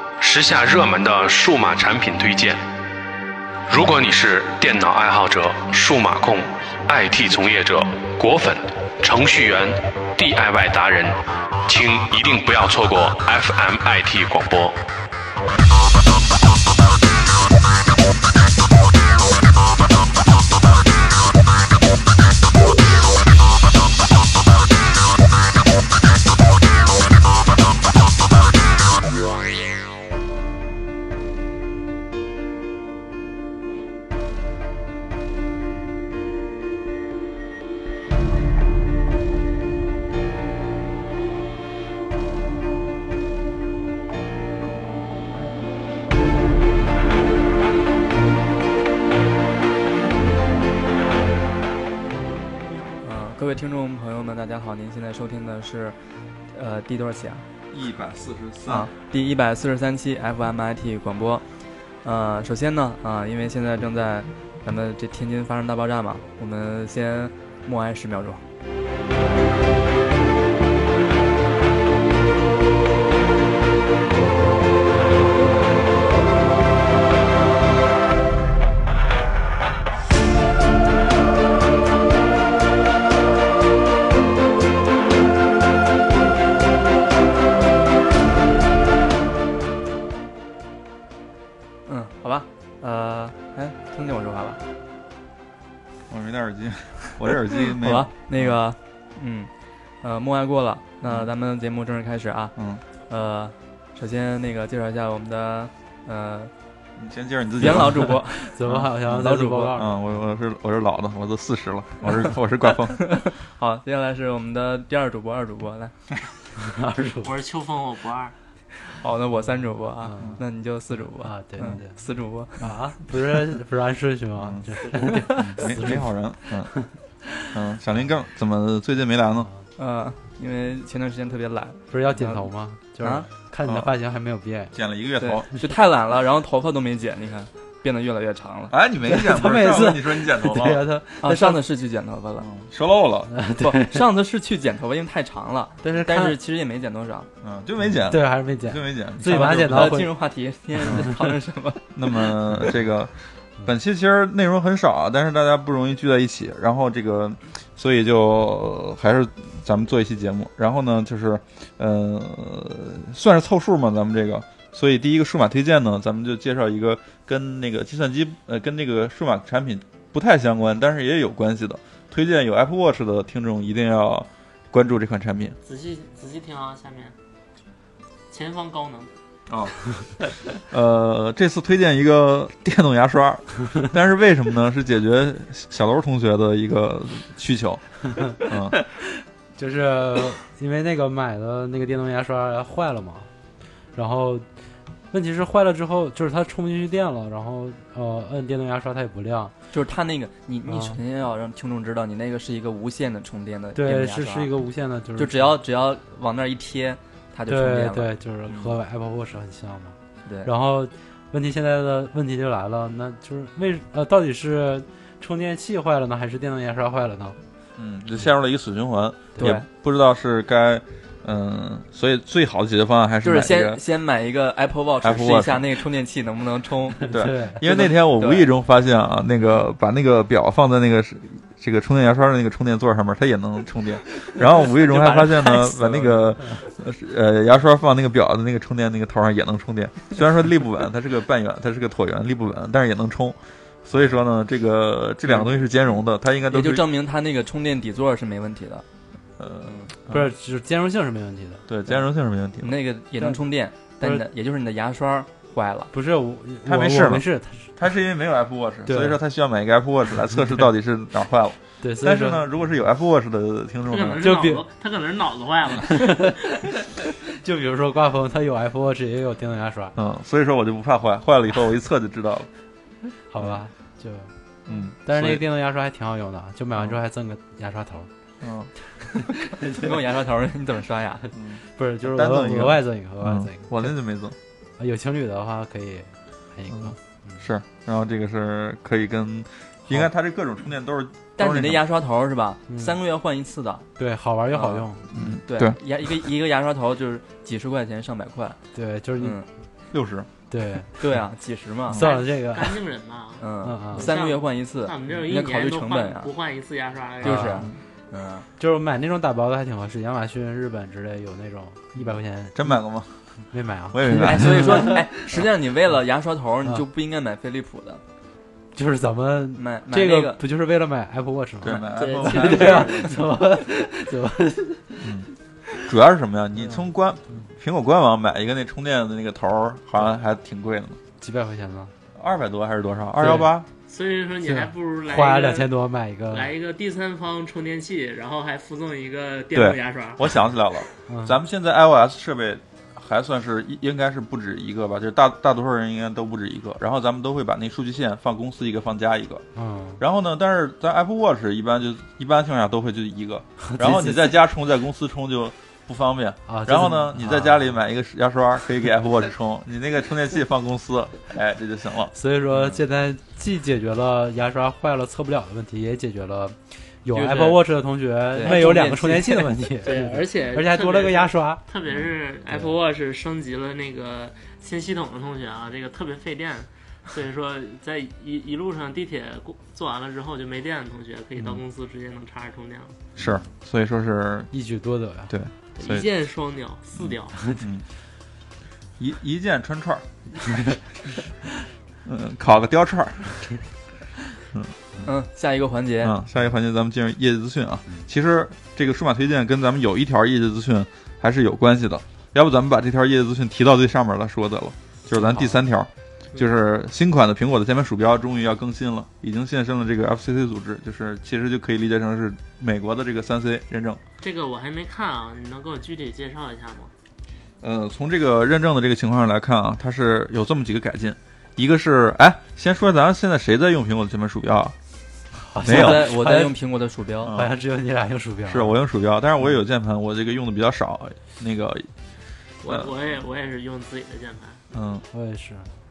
时下热门的数码产品推荐。如果你是电脑爱好者、数码控、IT 从业者、果粉、程序员、DIY 达人，请一定不要错过 FMIT 广播。呃，各位听众朋友们，大家好，您现在收听的是，呃，第多少期啊？一百四十啊三，，第一百四十三期 FMIT 广播。呃，首先呢，啊、因为现在正在咱们这天津发生大爆炸嘛，我们先默哀十秒钟。嗯，好吧，呃，哎，听见我说话吧？我没戴耳机， 我这耳机没 好有吧。，那个，嗯，呃，默哀过了，那咱们节目正式开始啊。嗯，呃，首先那个介绍一下我们的呃你先介绍你自己吧。元老主 播，怎么好像老在主做报播告呢？嗯，我我是我是老的，我都四十了，我是我是怪风。好，接下来是我们的第二主播二主播来，二主播我是秋风，我不二。好，那我三主播啊，嗯那你就四主播，啊，对对嗯，对四主播，啊，不是不是按顺序吗嗯？没没好人。嗯嗯，小林更怎么最近没来呢？呃，因为前段时间特别懒，不是要剪头吗？就是啊看你的发型还没有变，剪了一个月头。对，就太懒了，然后头发都没剪，你看变得越来越长了。哎，你没剪，他不是每上次次你说你剪头发 对呀，他啊，上次是去剪头发了，嗯说漏了，不，上次是去剪头发，因为太长了，但是但看是其实也没剪多少。嗯，就没剪，对还是没剪就，没剪。自己把它剪呃刀进回入话题，今天讨论什 么？那么这个本期其实内容很少，啊但是大家不容易聚在一起，然后这个所以就呃还是咱们做一期节目。然后呢，就是呃，算是凑数嘛，咱们这个。所以第一个数码推荐呢，咱们就介绍一个跟那个计算机呃跟那个数码产品不太相关，但是也有关系的。推荐有 Apple Watch 的听众一定要关注这款产品。仔细仔细听啊，下面前方高能，呃，这次推荐一个 电动牙刷，但是为什么呢？是解决小楼同学的一个需求。嗯，就是因为那个买的那个电动牙刷坏了嘛，然后问题是坏了之后，就是它充不进去电了，然后呃摁电动牙刷它也不亮，就是他那个，你你啊首先要让听众知道，你那个是一个无线的充电的电对，动牙是刷是一个无线的，就是就只要只要往那儿一贴，它就充电对了。对，就是和 Apple Watch 很像嘛。对然后问题现在的问题就来了，那就是为呃，到底是充电器坏了呢，还是电动牙刷坏了呢？嗯，就陷入了一个死循环，对也不知道是该嗯，所以最好的解决方案还就是买是一先个。先买一个 Apple Watch Apple 试一 Watch 下那个充电器能不能充。对 因为那天我无意中发现啊，那个把那个表放在那个是这个充电牙刷的那个充电座上面，它也能充电。然后我无意中还发现就把人呢 害，死把了那个呃牙刷放那个表的那个充电那个头上也能充电。虽然说立不稳，它是个半圆，它是个椭圆，立不稳，但是也能充。所以说呢，这个这两个东西是兼容的，它应该也都就是证明它那个充电底座是没问题的，呃不是，就是兼容性是没问题的。对兼容性是没问题你的。那个也能充电，但你的也就是你的牙刷坏了。不是我，它我没事我嘛没事，它是它是因为没有 Apple Watch，对所以说它需要买一个 Apple Watch 来测试到底是哪儿坏了。对，所以但是说呢，，如果是有 Apple Watch 的听他众可呢能，是就脑比子，他可能是脑子坏了。 就比如说挂风，它有 Apple Watch 也有电动牙刷，嗯，所以说我就不怕坏，坏了以后我一测就知道了。好吧？就嗯，但所是那以个电动牙刷还挺好用的，就买完之后还赠个牙刷头，嗯，你用牙刷头， 你怎么刷牙？不是，就是单额赠一个额外赠一个，额外 嗯赠一个。我那就没做。有情侣的话可以买一个嗯。是，然后这个是可以跟应该它这各种充电都是，但是你那牙刷头是吧？嗯三个月换一次的，对，好玩又好用，嗯，对，对，牙一个一个牙刷头就是几十块钱，上百块，对，就是你、嗯，六十，对对啊，几十嗯嘛，算哎了这个，干净人嘛。嗯嗯，嗯三个月换一次那我，们这有应一该考虑年都成本换啊不，换一次牙刷的，就是啊，嗯，就是买那种打包的还挺合适，亚马逊、日本之类有那种一百块钱真买了吗？没买啊，我也 没买哎，。所以说，哎，实际上你为了牙刷头，你啊就不应该买飞利浦的，就是咱们买买这那个个，不就是为了买 Apple Watch 吗？ 对，买对 iPhone 其买实对啊，怎么怎么主要是什么呀？你从官苹果官网买一个那充电的那个头儿，好像还挺贵的呢，几百块钱呢？二百多还是多少？二幺八？所以说你还不如来花一个两千多买一个，来一个第三方充电器，然后还附赠一个电对动牙刷。我想起来了，嗯咱们现在 iOS 设备还算是应应该是不止一个吧，就是大大多数人应该都不止一个。然后咱们都会把那数据线放公司一个，放家一个。嗯，然后呢，但是咱 Apple Watch 一般就一般情况下都会就一 个，然后你在家充，在公司充就不方便。啊，然后呢，就是你在家里，买一个牙刷，可以给 Apple Watch 充，你那个充电器放公 司，哎，这就行了啊。所以说现在既解决了牙刷坏了测不了的问题，也解决了有就是 Apple Watch 的同学没有两个充电器的问题，对，而且 而且还多了个牙刷，特别是嗯 Apple Watch 升级了那个新系统的同学啊，这个特别费电，所以说在一一路上地铁过坐完了之后就没电的同学，可以嗯到公司直接能插着充电了，是，所以说是一举多得呀。所以嗯一箭双鸟，四鸟。一一键穿 串儿，嗯，烤个貂串儿。嗯，下一个环节，嗯，下一个环节咱们进入业绩资讯啊。其实这个数码推荐跟咱们有一条业绩资讯还是有关系的，要不咱们把这条业绩资讯提到最上面来说得了，就是咱第三条。就是新款的苹果的键盘鼠标终于要更新了，已经现身了这个 FCC 组织，就是其实就可以理解成是美国的这个三 C 认证。这个我还没看啊，你能给我具体介绍一下吗？呃，从这个认证的这个情况上来看啊，它是有这么几个改进，一个是哎，先说咱们现在谁在用苹果的键盘鼠标啊？好像没有我在我好在像用苹果的鼠标，嗯好像只有你俩用鼠标，是我用鼠标，但是我也有键盘，我这个用的比较少。那个，我呃我也我也是用自己的键盘，嗯，我也是，